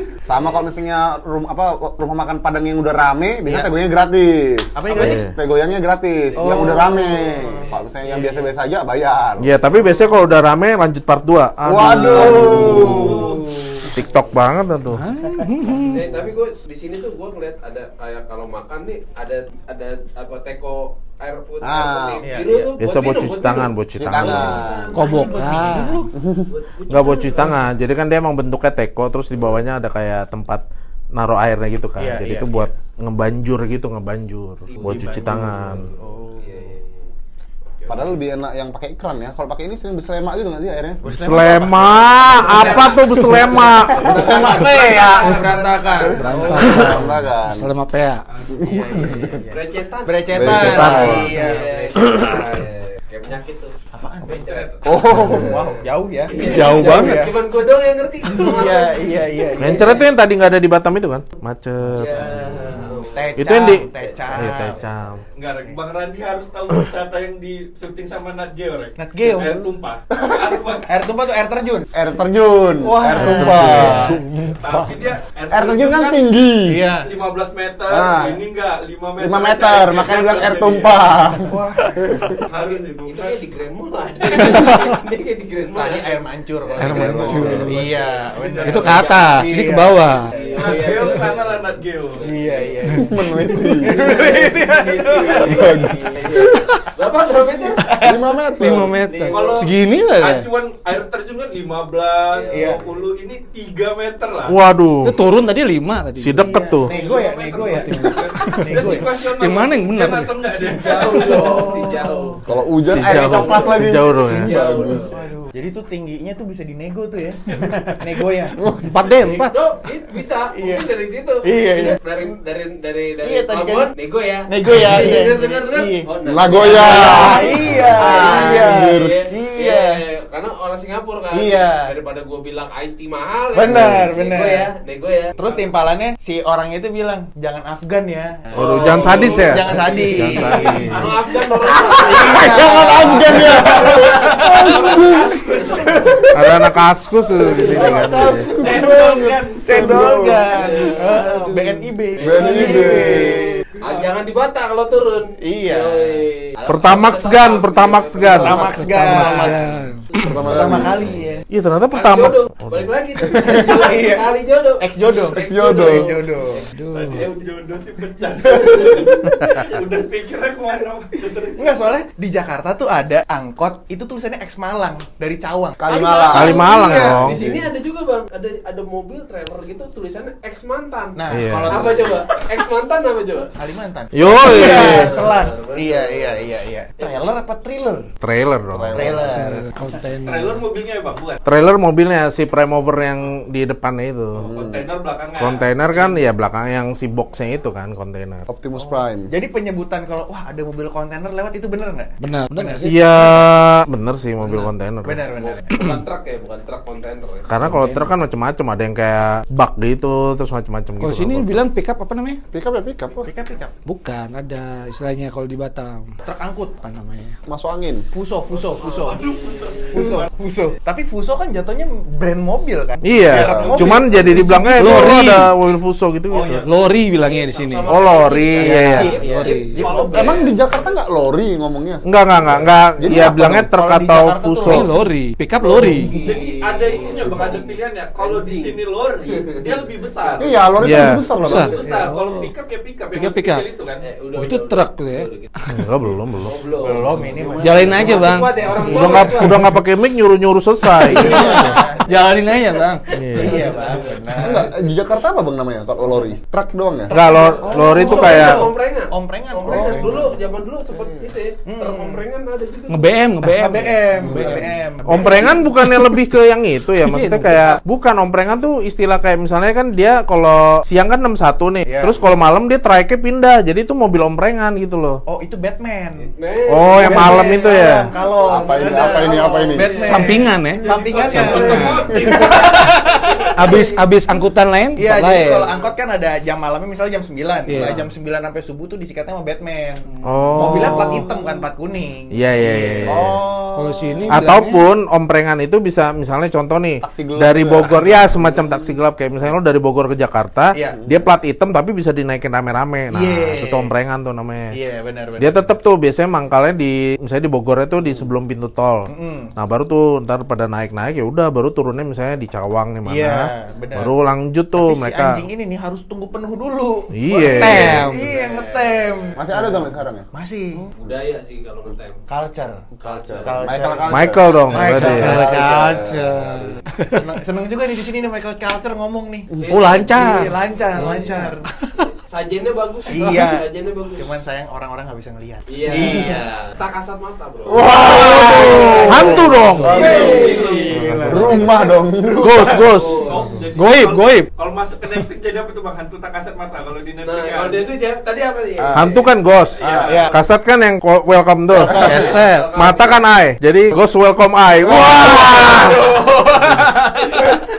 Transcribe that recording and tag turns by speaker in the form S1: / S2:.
S1: Sama kalau misalnya rumah apa rumah makan Padang yang udah rame, biasanya teh goyangnya gratis.
S2: Apa yang gratis?
S3: ya?
S1: Teh goyangnya gratis, yang udah rame. Kalau misalnya yang biasa-biasa aja bayar.
S3: Iya, tapi biasanya kalau udah rame lanjut part 2.
S1: Waduh.
S3: TikTok banget tuh.
S4: Eh, tapi gue di sini tuh gue ngeliat ada kayak kalau makan nih ada ada apa teko air putih
S1: Ah,
S4: air putih
S2: iya,
S4: biru
S2: iya.
S4: tuh
S3: Biasa buat cuci tangan, buat cuci tangan.
S1: tangan.
S5: Kobok. Ah.
S4: lu. Buat cuci
S3: Nggak buat
S4: tangan.
S3: cuci tangan. Jadi kan dia emang bentuknya teko, terus di bawahnya ada kayak tempat naruh airnya gitu kan.
S2: Iya,
S3: Jadi
S2: iya,
S3: itu buat ngebanjur gitu, ngebanjur. Buat cuci tangan.
S4: Iya, iya, iya.
S1: Padahal lebih enak yang pakai ikran ya. Kalau pakai ini sering berselema gitu nggak sih airnya?
S3: Selema, apa tuh berselema?
S1: Berselema apa ya?
S2: Berantakan.
S1: Berselema kan.
S5: Selama PA.
S4: Brecetan.
S2: Brecetan.
S3: Brecetan.
S2: Iya.
S4: Iya. Kayak penyakit tuh.
S2: Apaan?
S4: Mencret.
S1: Oh,
S2: Wow, jauh ya.
S5: Jauh banget.
S4: Cuman gue doang yang ngerti.
S2: Iya, iya, iya. iya.
S3: Mencret tuh yang tadi nggak ada di Batam itu kan? Macet.
S4: Iya.
S2: Tecam,
S3: Itu yang di
S2: tecam.
S3: Iya, tecam.
S6: Enggak. Bang Randi harus tahu wisata yang di syuting sama Nat Geo, Rek.
S2: Nat Geo?
S6: Air tumpah.
S2: Air tumpah tuh air terjun.
S1: air terjun.
S2: Wah.
S1: Air tumpah.
S6: Tapi dia
S1: Air terjun kan tinggi.
S2: Iya.
S6: 15 meter,
S1: Ah.
S6: ini enggak 5 meter.
S1: 5 meter, makanya bilang air
S6: Jadi,
S1: tumpah.
S2: Wah.
S6: Harus itu.
S4: Itu di Grand Mall. Ini kayak di Grand Mall.
S2: Tadi air mancur kalau
S5: Air mancur.
S2: Iya, benar.
S5: Itu ke atas, ini ke bawah.
S4: Iya,
S6: Nat
S4: iya,
S6: Geo
S4: terus-
S6: sana lah Nat Geo.
S2: Iya, iya.
S1: Meneliti.
S4: Berapa berapa meter?
S1: 5 meter.
S5: 5 meter.
S6: Kalau
S5: Segini lah ya.
S6: acuan air terjun kan 15,
S2: Iya.
S6: 20, ini 3 meter lah.
S3: Waduh.
S5: Itu turun tadi 5 tadi.
S3: Si deket tuh.
S2: Nego ya, nego ya.
S6: Dia situasional.
S5: Yang mana yang benar?
S6: Atau enggak dia?
S4: Jauh dong, si jauh.
S1: Kalau hujan,
S3: Si
S1: eh
S3: jauh.
S1: coklat lagi.
S3: Si jauh dong ya.
S4: Jauh.
S1: Bagus.
S2: Jadi tuh tingginya tuh bisa dinego tuh ya. Nego ya.
S5: 4D, 4.
S4: Nego, i- bisa,
S2: Iya.
S4: bisa dari situ.
S2: Iya, iya.
S4: dari dari dari dari
S2: Iya, tadi kan-
S4: nego ya.
S2: Nego ya, iya.
S4: Dengar dengar dengar.
S2: Iya.
S4: Oh,
S1: Nagoya.
S2: Ah, iya, iya.
S4: Iya.
S2: Iya.
S4: Orang Singapura kan.
S2: Iya.
S4: Daripada gua bilang ice tea mahal ya.
S2: Benar,
S4: Nego
S2: benar.
S4: ya, nego ya.
S2: Terus timpalannya si orang itu bilang, "Jangan Afgan ya."
S3: Waduh, jangan sadis ya.
S2: Jangan sadis.
S3: Jangan sadis.
S4: Anu Afgan dorong
S1: Jangan Afgan ya.
S3: Ada anak kaskus tuh di sini kan.
S6: Cendol kan.
S2: Cendol kan. Eh, BNIB.
S1: BNIB.
S4: Ah, jangan di Bata kalau turun.
S2: Iya.
S3: Pertamax Gan, Pertamax Gan.
S2: Pertamax gas.
S1: Pertama
S2: Pertama
S1: kali.
S2: kali ya.
S3: Iya ternyata
S4: Kali
S3: Pertamax.
S4: jodoh. Balik lagi tuh.
S2: Iya.
S4: Kali jodoh.
S2: Ex jodoh.
S1: Ex jodoh.
S2: Ex jodoh.
S6: Tadi jodoh sih pecah. Udah pikirnya ke mana?
S2: Enggak soalnya di Jakarta tuh ada angkot itu tulisannya Ex Malang dari Cawang.
S1: Kalimalang.
S3: Kalimalang
S2: Iya.
S3: dong.
S4: Di sini ada juga bang, ada ada mobil trailer gitu tulisannya ex mantan.
S2: Nah,
S3: Iya.
S2: kalau
S4: apa coba? Ex mantan apa coba?
S2: Kalimantan.
S3: Yoi.
S2: Iya, telat. Iya, iya, iya, iya. Trailer apa thriller?
S3: Trailer dong.
S2: Trailer.
S6: Trailer mobilnya ya bang, bukan?
S3: Trailer mobilnya si Premover yang di depannya itu.
S6: Kontainer belakangnya.
S3: Kontainer kan ya belakang yang si boxnya itu kan kontainer.
S1: Optimus Prime.
S2: Jadi penyebutan kalau wah ada mobil kontainer lewat itu bener nggak?
S5: Benar, benar nggak sih?
S3: Iya bener sih mobil kontainer.
S2: Bener, bener.
S4: Bukan truk ya, bukan truk kontainer ya.
S3: Karena kalau truk kan macam-macam ada yang kayak bak gitu terus macam-macam gitu.
S5: Kalau sini bilang pick up apa namanya?
S1: Pick up ya pick up.
S2: Pick up, pick up.
S5: Bukan, ada istilahnya kalau di Batam.
S2: Truk angkut.
S5: Apa namanya?
S1: Masuk angin.
S2: Fuso, Fuso, Fuso. Fuso, Fuso. Tapi Fuso kan jatuhnya brand mobil kan?
S3: Iya,
S2: mobil.
S3: cuman jadi dibilangnya
S5: Lori.
S3: ada mobil Fuso gitu gitu.
S6: iya.
S5: Lori bilangnya di sini.
S3: Oh lori, iya ya.
S2: Iya.
S5: Lori.
S1: Emang di Jakarta nggak lori ngomongnya?
S3: Enggak enggak enggak enggak. Ya
S1: apa
S3: bilangnya
S1: dong?
S3: truk
S2: Kalau di
S3: atau
S2: Jakarta tuh
S3: Fuso.
S5: Lori, pick up lori.
S6: Jadi ada ininya bang, ada pilihannya. Kalau di sini lori, dia lebih besar.
S1: Iya, lori
S3: Iya.
S1: lebih besar loh.
S5: Besar.
S6: Kalau pickup ya pickup.
S5: Pickup, pickup.
S6: itu kan.
S4: Eh, udah,
S5: Oh, itu truk ya?
S3: Enggak belum belum.
S4: Oh, belum.
S2: Ini masih.
S5: Jalanin aja, Bang.
S4: Ya,
S3: Udah nggak udah nggak pakai mic nyuruh nyuruh selesai.
S5: Jalanin aja, Bang.
S2: Iya, Bang. Benar.
S1: Enggak, di Jakarta apa bang namanya kalau lori? Truk doang ya?
S3: Enggak lo lori itu kayak
S4: omprengan.
S2: Omprengan.
S4: Omprengan.
S2: Oh.
S4: Dulu zaman dulu sempet itu ya. Truk omprengan ada juga.
S5: Nge-BM, nge-BM.
S2: BM, BM.
S3: Omprengan bukannya lebih ke yang itu ya, maksudnya kayak bukan omprengan tuh istilah kayak misalnya kan dia kalau siang kan 61 nih,
S2: Iya.
S3: terus kalau malam dia trike pindah, jadi itu mobil omprengan gitu loh.
S2: Oh, itu Batman.
S3: Oh, yang malam itu ya.
S2: Kalau
S1: Apa ini? Apa ini? Apa ini?
S2: Batman.
S5: Sampingan ya.
S2: Sampingannya.
S5: Abis abis angkutan lain,
S2: Iya, jadi
S5: lain.
S2: kalau angkot kan ada jam malamnya misalnya jam 9.
S5: Iya.
S2: Mulai jam 9 sampai subuh tuh disikatnya sama Batman.
S3: Oh.
S2: Mobilnya plat hitam kan plat kuning.
S3: Iya iya iya. iya.
S2: Oh.
S5: Kalau sini bilangnya-
S3: Ataupun omprengan itu bisa misalnya contoh nih
S1: Taksi gelap
S3: dari. Bogor ya semacam taksi gelap kayak misalnya lo dari Bogor ke Jakarta,
S2: Iya.
S3: dia plat hitam tapi bisa dinaikin rame-rame. Nah,
S2: Iya.
S3: itu omprengan tuh namanya.
S2: Iya, benar benar.
S3: Dia tetap tuh biasanya mangkalnya di misalnya di Bogor itu di sebelum pintu tol.
S2: Mm-mm.
S3: Nah, baru tuh ntar pada naik-naik ya udah baru turunnya misalnya di Cawang nih mana.
S2: Iya, benar.
S3: Baru lanjut tuh
S2: Tapi
S3: mereka.
S2: si anjing ini nih harus tunggu penuh dulu.
S3: Iya.
S5: Ngetem.
S2: Iya, ngetem.
S1: Masih ada sampai sekarang ya?
S2: Masih.
S4: Budaya sih kalau ngetem.
S2: Culture.
S4: Culture.
S2: Culture.
S1: Michael Culture.
S3: Michael dong
S2: Michael
S3: berarti.
S2: Culture. Seneng, seneng juga nih di sini nih Michael Culture ngomong nih.
S5: Oh, lancar.
S2: Iya, lancar, lancar.
S4: Sajennya bagus.
S2: Iya.
S4: Sajennya bagus.
S2: Cuman sayang orang-orang nggak bisa ngelihat.
S4: Iya.
S2: Iya.
S4: Tak kasat mata, Bro.
S3: Hantu dong.
S1: Rumah dong.
S3: Ghost, ghost.
S6: Oh,
S5: Goib,
S6: kalau-
S5: goib.
S6: Kalau masuk ke Netflix jadi apa tuh bang? Hantu tak kasat mata kalau di Netflix.
S4: Nah, kalau tuh ya, tadi apa sih?
S3: Hantu kan ghost.
S2: Iya.
S3: Kasat kan yang welcome tuh.
S5: Keset.
S3: Mata kan eye. Jadi ghost welcome eye. Wah.